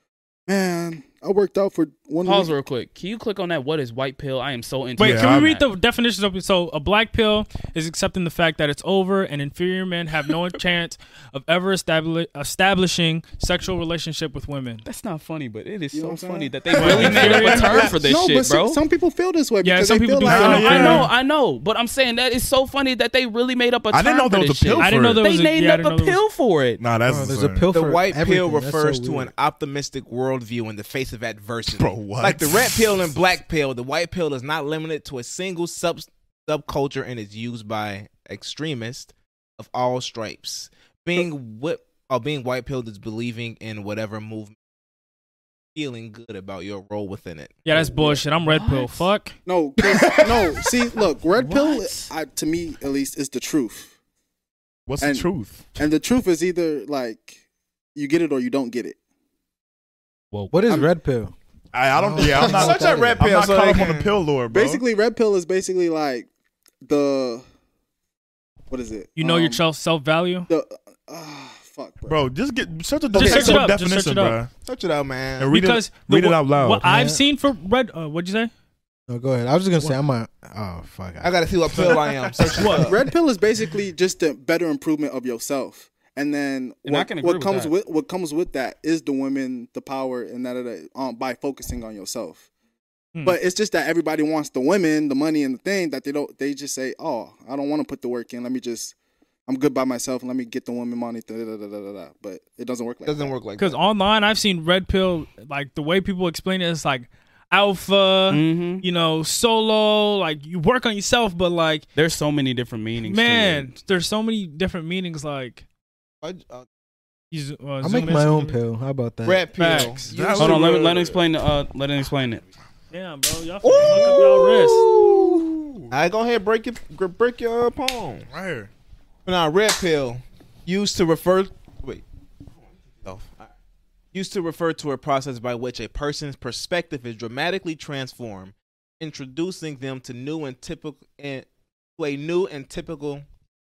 man, I worked out for one Pause week. real quick. Can you click on that? What is white pill? I am so into. Wait, Yeah, can I'm- we read the definitions of so a black pill is accepting the fact that it's over and inferior men have no chance of ever establish, establishing sexual relationship with women. That's not funny, but it is You know so what I'm funny saying? that they really made up a term for this no, shit, but bro. Some, some people feel this way Yeah, because some they people feel do like feel Nah, I know, yeah. I know, I know, but I'm saying that it's so funny that they really made up a term I didn't know for there was this a pill shit. I didn't For know it. there They was. a, named yeah, I up didn't a know there was- pill for it. Nah, that's Oh, there's a insane. pill The for white pill everything. That's so refers to weird. an optimistic worldview in the face of adversity. Bro, what? Like the red pill and black pill, the white pill is not limited to a single sub subculture and is used by extremists of all stripes. Being what or being white pilled is believing in whatever movement, feeling good about your role within it. Yeah, that's bullshit. I'm red pill. What? Fuck. No, 'cause- no. See, look, red pill, What? I, to me at least, is the truth, What's And- the truth? and the truth is either like you get it or you don't get it. What is I'm- red pill? I, I don't. Yeah, I'm not. Such a red I'm pill, not so caught they up on can- the pill lore, bro. Basically, red pill is basically like the what is it? You know your Um, self self value. The uh, fuck, bro. bro, just get such a Just definition, search it up, just definition search it up. bro. Search it out, man. And read because it. Read the, it out loud. What I've Yeah. seen for red. Uh, what'd you say? No, go ahead. I was just gonna say I'm a. Oh fuck. I gotta see what pill I am. Search it up. Red pill is basically just the better improvement of yourself, and then And I what, can agree what with comes that. with what comes with that is the women, the power, and that, that um, by focusing on yourself. Hmm. But it's just that everybody wants the women, the money, and the thing that they don't. They just say, "Oh, I don't want to put the work in. Let me just, I'm good by myself. Let me get the woman money. Da, da, da, da, da, da. But it doesn't work like that. Doesn't work like Because that. online, I've seen red pill like the way people explain it is like alpha, Mm-hmm. Mhm. you know, solo. Like you work on yourself, but like There's so many different meanings. to man, it. there's so many different meanings. Like I- uh, you z- uh, I zoom make in, my zoom own in. pill. How about that? Red pill. Facts. You- Hold on, let, me- let him explain. The, uh, let him explain it. Damn, bro, y'all finna fuck up y'all wrist. I go ahead break your gr- break your uh, palm. Right here. Now, red pill used to refer wait. Oh. Used to refer to a process by which a person's perspective is dramatically transformed, introducing them to new and typical and to a new and typical and